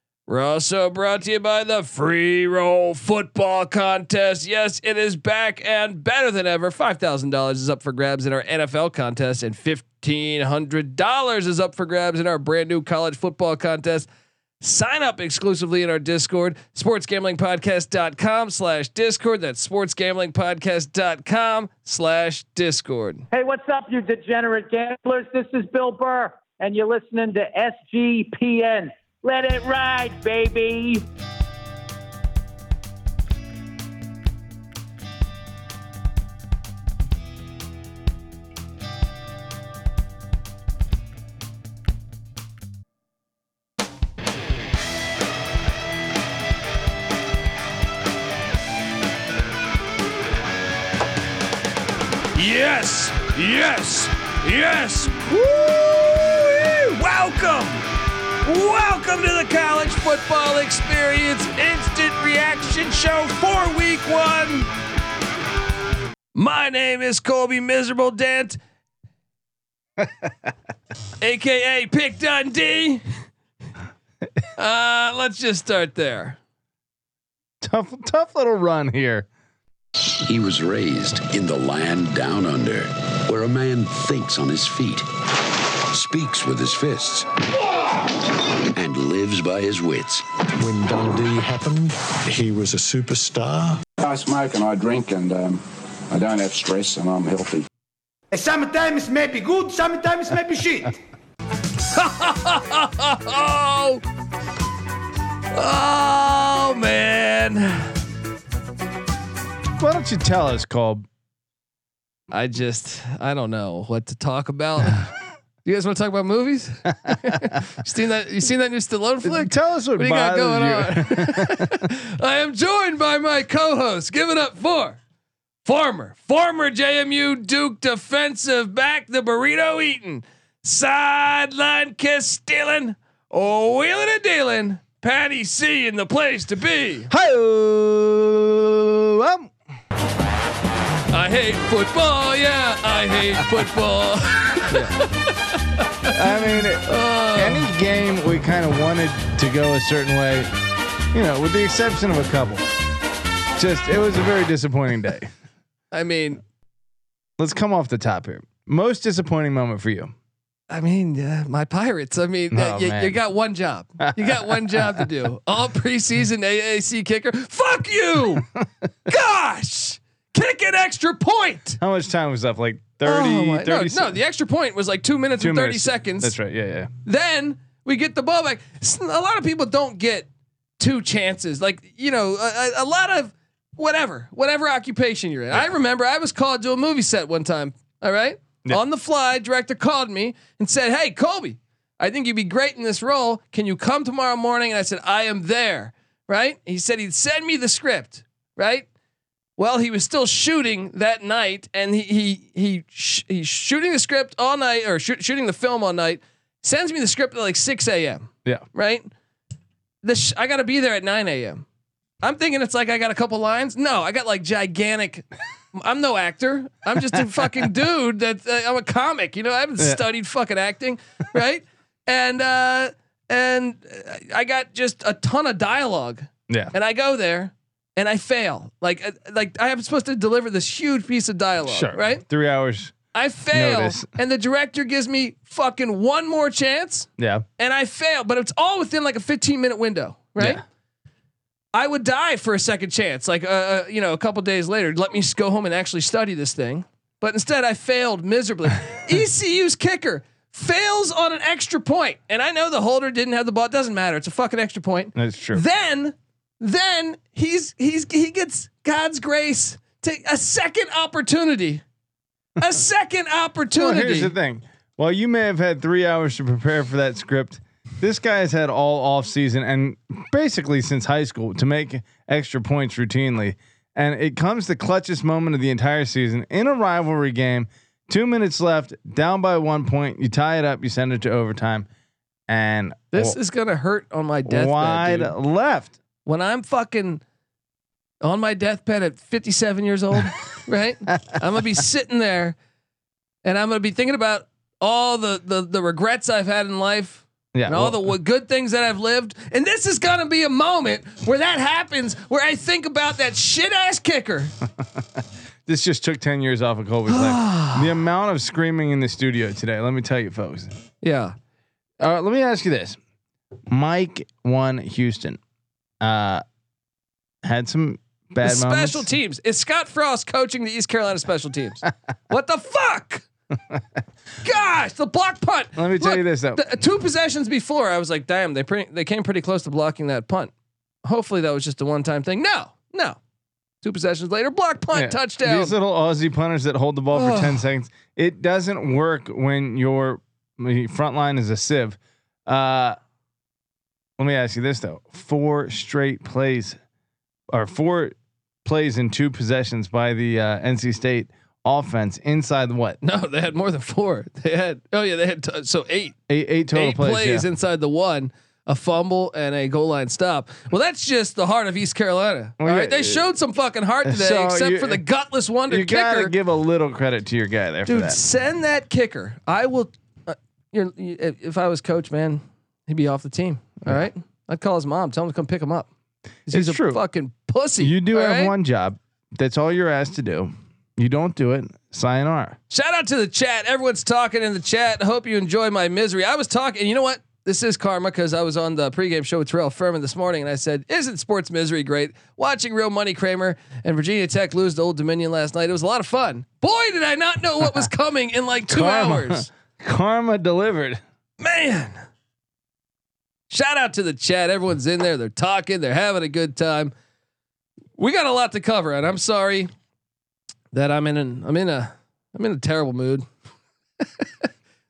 We're also brought to you by the Free Roll Football Contest. Yes, it is back and better than ever. $5,000 is up for grabs in our NFL contest, and $1,500 is up for grabs in our brand new college football contest. Sign up exclusively in our Discord, sportsgamblingpodcast.com slash Discord. That's sportsgamblingpodcast.com slash Discord. Hey, what's up, you degenerate gamblers? This is Bill Burr, and you're listening to SGPN. Let it ride, baby. Yes, yes, yes. Woo! Welcome, welcome to the college football experience instant reaction show for week one. My name is Colby Miserable Dent, aka Pick Dundee. Uh, let's just start there. tough tough little run here. He was raised in the land down under, where a man thinks on his feet, speaks with his fists, and lives by his wits. When Dundee happened, he was a superstar. I smoke and I drink and um, I don't have stress and I'm healthy. Sometimes may be good, sometimes may be shit. Oh, oh man. Why don't you tell us, Colb? I just I don't know what to talk about. you guys want to talk about movies? you seen that you seen that new Stallone flick? Tell us what, what do you got going bothers you. on? I am joined by my co-host. Give it up for former former JMU Duke defensive back, the burrito eating, sideline kiss stealing, oh wheeling and dealing. Patty C in the place to be. Hi-oh, um, I hate football. Yeah, I hate football. I mean, any game we kind of wanted to go a certain way, you know, with the exception of a couple. Just it was a very disappointing day. I mean, Let's come off the top here. Most disappointing moment for you. I mean, uh, my Pirates. I mean, uh, Oh, you, you man. got one job. You got one job to do. All preseason AAC kicker. Fuck you! Gosh, kick an extra point. How much time was up? Like 30, Oh my- 30 no, no, sec- the extra point was like two minutes two and thirty minutes. seconds. That's right. Yeah, yeah. Then we get the ball back. S- A lot of people don't get two chances. Like you know, a, a- a lot of whatever, whatever occupation you're in. I remember I was called to a movie set one time. All right, Yeah. on the fly, director called me and said, "Hey, Colby, I think you'd be great in this role. Can you come tomorrow morning?" And I said, "I am there." Right? He said he'd send me the script. Right? Well, he was still shooting that night, and he he he sh- he's shooting the script all night, or shoot shooting the film all night. Sends me the script at like six a.m. Yeah. Right. The sh- I got to be there at nine a.m. I'm thinking it's like I got a couple lines. No, I got like gigantic. I'm no actor. I'm just a fucking dude. That uh, I'm a comic. You know, I haven't Yeah. studied fucking acting, right? and uh, and uh, I got just a ton of dialogue Yeah. Yeah. and I go there and I fail. Like uh, like I am supposed to deliver this huge piece of dialogue, Sure. right? 3 hours. I fail, Notice. and the director gives me fucking one more chance, Yeah. and I fail. But it's all within like a 15 minute window, right? Yeah. I would die for a second chance, like uh, uh, you know, a couple days later. Let me s- go home and actually study this thing. But instead, I failed miserably. ECU's kicker fails on an extra point, and I know the holder didn't have the ball. It doesn't matter. It's a fucking extra point. That's true. Then, then he's he's he gets God's grace to a second opportunity, a second Well, opportunity. here's the thing. While you may have had three hours to prepare for that script, this guy has had all off season and basically since high school to make extra points routinely. And it comes the clutchest moment of the entire season in a rivalry game. Two minutes left, down by one point. You tie it up, you send it to overtime, and This w- is gonna hurt on my deathbed. wide dude. left. When I'm fucking on my deathbed at 57 years old, right? I'm gonna be sitting there, and I'm gonna be thinking about all the the, the regrets I've had in life. Yeah, and all well, the w- good things that I've lived. And this is going to be a moment where that happens, where I think about that shit ass kicker. this just took ten years off of Colby's life. The amount of screaming in the studio today. Let me tell you, folks. Yeah. Uh, let me ask you this: Mike won Houston. Uh, had some bad The moments. special teams. It's Scott Frost coaching the East Carolina special teams. what the fuck? Gosh, the block punt. Let me tell you this, though. the- two possessions before, I was like, damn, they pretty, they came pretty close to blocking that punt. Hopefully, that was just a one time thing. No, no. Two possessions later, block punt, Yeah. touchdown. These little Aussie punters that hold the ball for Ugh. ten seconds. It doesn't work when your the front line is a sieve. Uh, let me ask you this though: four straight plays, or four plays in two possessions by the uh, NC State offense inside the what no, they had more than four. They had, oh, yeah, they had, t- so eight. eight, eight total eight plays. plays, yeah. inside the one, a fumble and a goal line stop. Well, that's just the heart of East Carolina. Well, all Oh, yeah, right, they yeah. showed some fucking heart today, So except you- for the gutless wonder you kicker. gotta give a little credit to your guy there for Dude, that. send that kicker. I will. Uh, you're, you, if if I was coach, man, he'd be off the team. All right, I'd call his mom, tell him to come pick him up. 'Cause He's It's a true. fucking pussy. You do all have right? one job. That's all you're asked to do. You don't do it. Sayonara. Shout out to the chat. Everyone's talking in the chat. Hope you enjoy my misery. I was talking, you know what? This is karma because I was on the pregame show with Terrell Furman this morning and I said, Isn't sports misery great? Watching Real Money Kramer and Virginia Tech lose to Old Dominion last night. It was a lot of fun. Boy, did I not know what was coming in like two Karma. hours. Karma delivered. Man. Shout out to the chat. Everyone's in there. They're talking. They're having a good time. We got a lot to cover, and I'm sorry that I'm in an I'm in a I'm in a terrible mood.